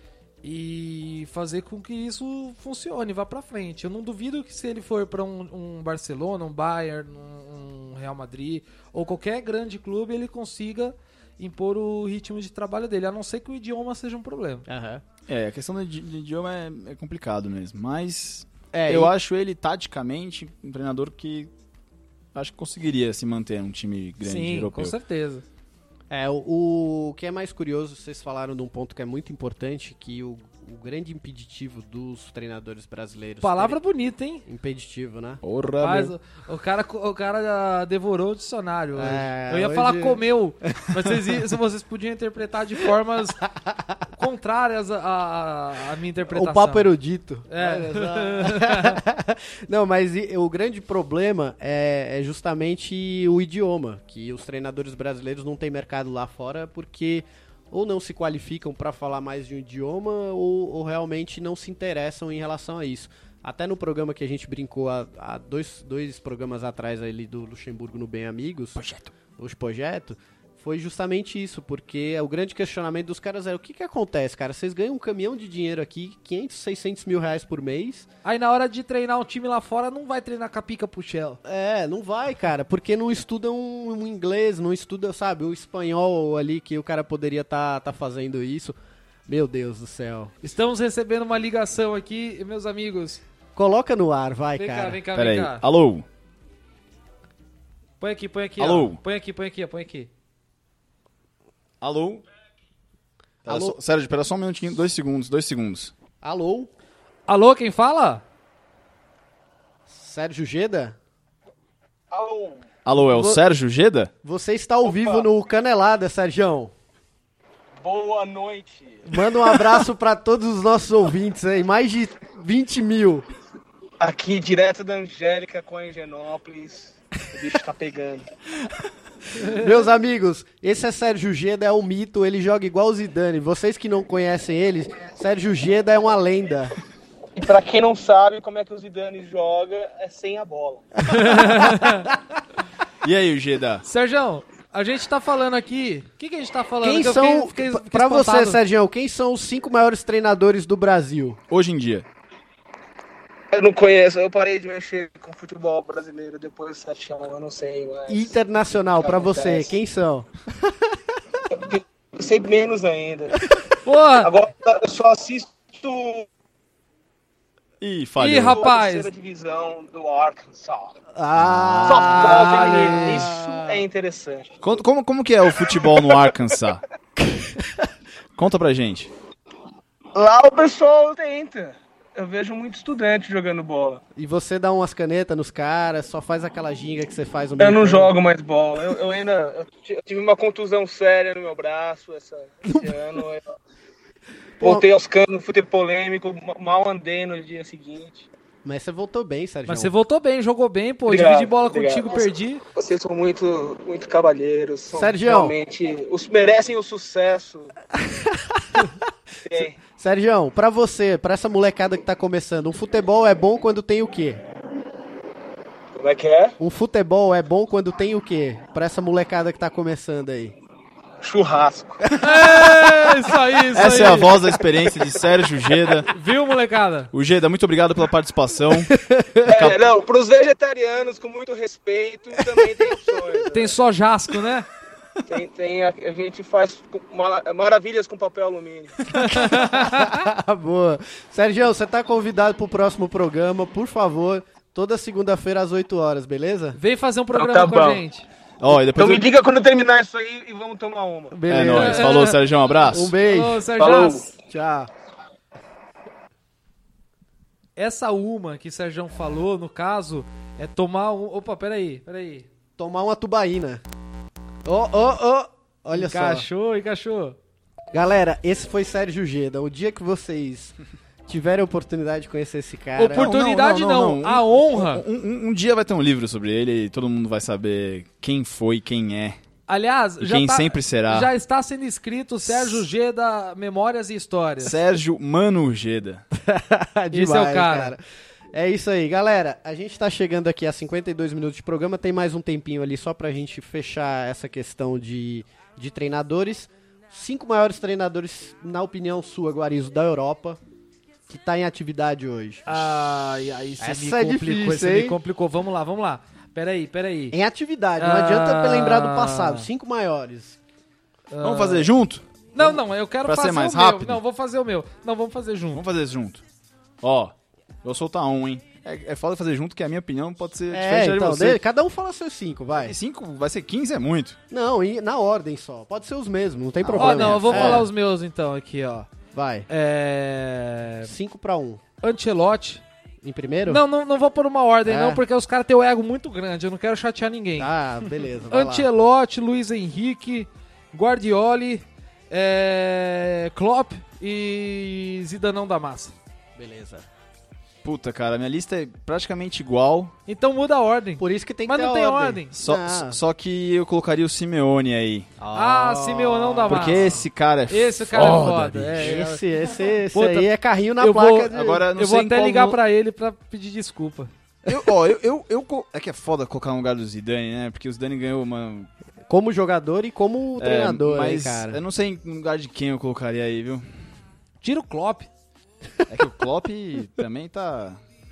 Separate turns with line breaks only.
e fazer com que isso funcione, vá pra frente. Eu não duvido que se ele for pra um, um Barcelona, um Bayern, um, um Real Madrid ou qualquer grande clube, ele consiga impor o ritmo de trabalho dele, a não ser que o idioma seja um problema.
Aham.
É, a questão do idi- do idioma é, é complicado mesmo, mas
É,
eu
e-
acho ele, taticamente, um treinador que acho que conseguiria se manter um time grande
Sim,
europeu.
com certeza.
É, o, o que é mais curioso, vocês falaram de um ponto que é muito importante, que o, o grande impeditivo dos treinadores brasileiros.
Palavra bonita, hein?
terem- Impeditivo, né?
Porra,
Mas
meu.
o, o cara, co- o cara ah, devorou o dicionário. hoje.
É,
Eu ia
hoje-
falar comeu, mas vocês, i- se vocês podiam interpretar de formas contrárias à- à à minha interpretação.
O papo erudito.
É.
Olha só. Não, mas e- o grande problema é, é justamente o idioma, que os treinadores brasileiros não têm mercado lá fora porque ou não se qualificam para falar mais de um idioma ou, ou realmente não se interessam em relação a isso. Até no programa que a gente brincou há, há dois, dois programas atrás ali do Luxemburgo no Bem Amigos, os projetos, foi justamente isso, porque o grande questionamento dos caras era o que que acontece, cara? Vocês ganham um caminhão de dinheiro aqui, 500, 600 mil reais por mês.
Aí na hora de treinar um time lá fora, não vai treinar com a pica pro Shell.
É, não vai, cara, porque não estudam um inglês, não estudam, sabe, o espanhol ali que o cara poderia estar tá, tá fazendo isso. Meu Deus do céu.
Estamos recebendo uma ligação aqui, meus amigos.
Coloca no ar, vai,
Vem cá,
É, cara.
vem cá,
Peraí,
vem cá.
alô?
Põe aqui, põe aqui.
Alô?
ó. Põe aqui, põe aqui, ó, põe aqui.
Alô? Pera
Alô?
só- Sérgio, espera só um minutinho, dois segundos, dois segundos.
Alô?
Alô, quem fala?
Sérgio Geda?
Alô, é o
Vou-
Sérgio Geda?
Você está ao vivo no Canelada, Sérgio.
Boa noite.
Manda um abraço para todos os nossos ouvintes aí, mais de 20 mil.
Aqui direto da Angélica com a Higienópolis. O bicho tá pegando.
Meus amigos, esse é Sérgio Geda, é um mito, ele joga igual o Zidane. Vocês que não conhecem ele, Sérgio Geda é uma lenda.
E pra quem não sabe como é que o Zidane joga, é sem a bola.
E aí, Geda?
Sérgio, a gente tá falando aqui. O que, que a gente tá falando?
Quem
Que eu
são,
fiquei- fiquei- fiquei
pra você,
espantado.
Sérgio, quem são os cinco maiores treinadores do Brasil?
Hoje em dia.
Eu não conheço, eu parei de mexer com futebol brasileiro depois do 7 a 1, eu não sei, mas.
Internacional, pra você,
Acontece.
quem são?
Eu sei menos ainda.
Porra,
Agora eu só assisto
Ih, falhou.
Ih, rapaz.
a terceira divisão do Arkansas. Só
Ah,
futebol feminino. Isso é interessante.
Conta- Como, como que é o futebol no Arkansas? Conta pra gente.
Lá o pessoal tenta. Eu vejo muito estudante jogando bola.
e você dá umas canetas nos caras, só faz aquela ginga que você faz no
Eu não
meio campo.
jogo mais bola. Eu, eu ainda eu ti- eu tive uma contusão séria no meu braço essa, esse ano. Eu voltei aos canos, fui ter polêmico, ma- mal andei no dia seguinte.
Mas você voltou bem, Sérgio.
mas você voltou bem, jogou bem, pô.
um Obrigado,
dividi bola
obrigado.
contigo, perdi.
Vocês são muito, muito cavalheiros. São
Sérgio.
Realmente, os, merecem o sucesso. Bem,
Sérgio, pra você, pra essa molecada que tá começando, um futebol é bom quando tem o quê?
como é que é?
Um futebol é bom quando tem o quê? Pra essa molecada que tá começando aí.
Churrasco.
É, isso aí, isso
Essa
aí.
é a voz da experiência de Sérgio Geda.
Viu, molecada?
O Geda, muito obrigado pela participação.
É, não, pros vegetarianos, com muito respeito, também tem opções. né?
Tem só jasco, né?
Tem, tem a, a gente faz com- mala- maravilhas com papel alumínio.
Boa. Sérgio, você tá convidado pro próximo programa, por favor. Toda segunda-feira às 8 horas, beleza?
Vem fazer um programa
Então tá
com a
bom.
gente.
Ó, e
Então
depois.
me
Eu...
diga quando terminar isso aí e vamos tomar uma.
É nóis. Falou, Sérgio. Um abraço.
Um beijo.
Ô, Sérgio,
Falou.
Tchau.
essa uma que o Sérgio falou, no caso, é tomar um. Opa, peraí, peraí.
Tomar uma tubaína. Ô, ô, ô. Olha só.
Encaixou, encaixou.
Galera, esse foi Sérgio Geda. O dia que vocês tiverem a oportunidade de conhecer esse cara...
Oportun- Oportunidade
É, Não, não,
não,
não, não.
a honra.
Um, um- um dia vai ter um livro sobre ele e todo mundo vai saber quem foi, quem é.
Aliás,
E
já,
quem
tá-
sempre será.
já está sendo escrito Sérgio G da Memórias e Histórias.
Sérgio Mano Ojeda.
Esse é o cara.
Tá É isso aí, galera. A gente tá chegando aqui a 52 minutos de programa. Tem mais um tempinho ali só pra gente fechar essa questão de, de treinadores. Cinco maiores treinadores, na opinião sua, Guarizo, da Europa, que tá em atividade hoje.
Ai, aí você
Essa é
me complicou,
difícil,
você me
hein?
complicou. Vamos lá, vamos lá. Peraí, peraí.
Em atividade, não
Ah.
adianta lembrar do passado. Cinco maiores. Ah.
Vamos fazer junto?
Não, não, eu quero
Pra ser
fazer
mais
o meu.
rápido?
Não, vou fazer o meu. Não, vamos fazer junto.
Vamos fazer isso junto. Ó, vou soltar um, hein? É, é foda fazer junto, que a minha opinião pode ser
É,
diferente da
então,
de você.
de- cada um fala seus cinco, vai.
5 vai ser 15 é muito.
Não, e na ordem só. Pode ser os mesmos, não tem
Ó,
problema.
Ah, não, eu vou
É,
falar os meus então aqui, ó.
Vai.
É.
Cinco pra um.
Ancelotti.
Em primeiro?
Não, não, não vou pôr uma ordem,
É.
não, porque os caras têm o ego muito grande. Eu não quero chatear ninguém.
Ah, beleza. vai lá.
Ancelotti, Luiz Henrique, Guardioli, é, Klopp e Zidanão da Massa.
Beleza.
Puta, cara, minha lista é praticamente igual.
Então muda a ordem.
Por isso que tem que
Mas
ter
não
a
tem
ordem.
ordem.
Só,
Ah.
só que eu colocaria o Simeone aí.
Ah, Simeonão da Massa.
Porque esse cara é
Esse cara é foda,
bicho.
é.
Esse, esse, esse
Puta,
aí é carrinho na
eu
placa.
vou-
de-
Agora, não
Eu
sei
vou
em
até
qual
ligar
no-
pra ele pra pedir desculpa.
Eu, ó, eu, eu, eu co- É que é foda colocar no lugar do Zidane, né? Porque o Zidane ganhou, mano.
Como jogador e como
É,
treinador, hein,
mas
cara.
Eu não sei no lugar de quem eu colocaria aí, viu?
Tira o Klopp.
É que o Klopp também tá.